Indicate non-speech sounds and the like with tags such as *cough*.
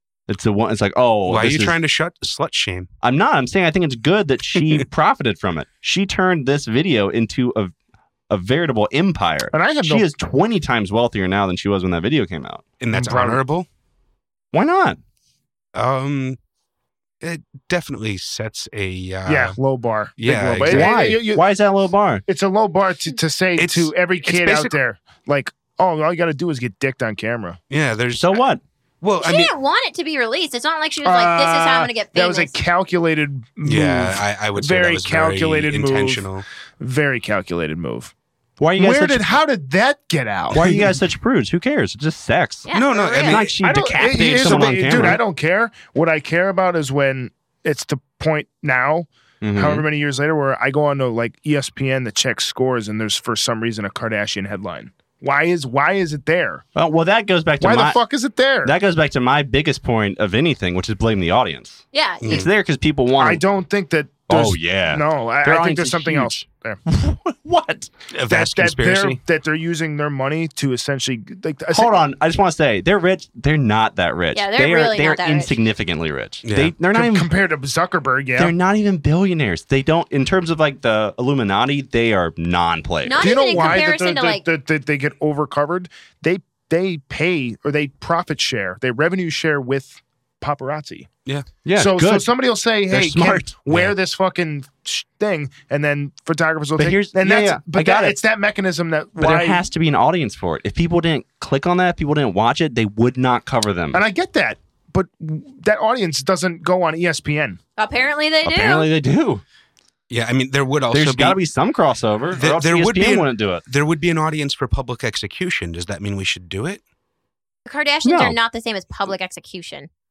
It's the one. It's like, oh, why are this you is- trying to shut slut shame? I'm not. I'm saying I think it's good that *laughs* she profited from it. She turned this video into a a veritable empire. And I have She no. is 20 times wealthier now than she was when that video came out. And that's Probably. honorable. Why not? Um, it definitely sets a *laughs* uh, yeah, low bar. Big yeah, low bar. exactly. Hey, Why? hey, you- you- Why is that a low bar? It's a low bar to, to say It's- to every it's kid out basic- there, like, oh, all you got to do is get dicked on camera. yeah. There's So what? well, I she mean, didn't want it to be released. It's not like she was like, "This is how I'm Uh, gonna get That famous." was a calculated move. yeah, I, I would say that Very was calculated very move. intentional. Very calculated move. Why are you guys Where such, did how did that get out? *laughs* Why are you guys such prudes? Who cares? It's just sex. Yeah, No, no, I for real. It's mean- not like she decapitated here's the someone on thing, camera. dude, I don't care. What I care about is when it's the point now, Mhm. however many years later, where I go on to like E ESPN that checks scores and there's for some reason a Kardashian headline. Why is why is it there? well, Oh, well, that goes back to Why my the fuck is it there? that goes back to my biggest point of anything, which is blame the audience. yeah, Mm. It's there because people I want. don't think that There's- oh yeah. No, I, Their I think audience there's is something huge. else there. *laughs* what? A That, vast that they're conspiracy. that they're using their money to essentially like I Hold said- on. I just want to say they're rich. They're not that rich. Yeah, they're they are, really they're not that rich. insignificantly rich. Yeah. They they're not com- even compared to Zuckerberg. Yeah, they're not even billionaires. They don't in terms of like the Illuminati, they are non-players. Not Do you know even in why that, comparison that, to, that- like- that- that they get overcovered? They they pay or they profit share, they revenue share with paparazzi. yeah, so so good. somebody will say, They're "Hey, smart. Ken, wear Yeah. this fucking sh- thing," and then photographers will But take. here's- and yeah, that's, yeah, But I got that, it. it's that mechanism that but why. there has to be an audience for it. If people didn't click on that, if people didn't watch it, they would not cover them. and I get that, but w- that audience doesn't go on E ESPN. Apparently they do. Apparently they do. Yeah, I mean, there would also There's be, got to be some crossover. There- or else E there ESPN would be an- wouldn't do it. *laughs* there would be an audience for public execution. Does that mean we should do it? *laughs* The Kardashians No. are not the same as public execution.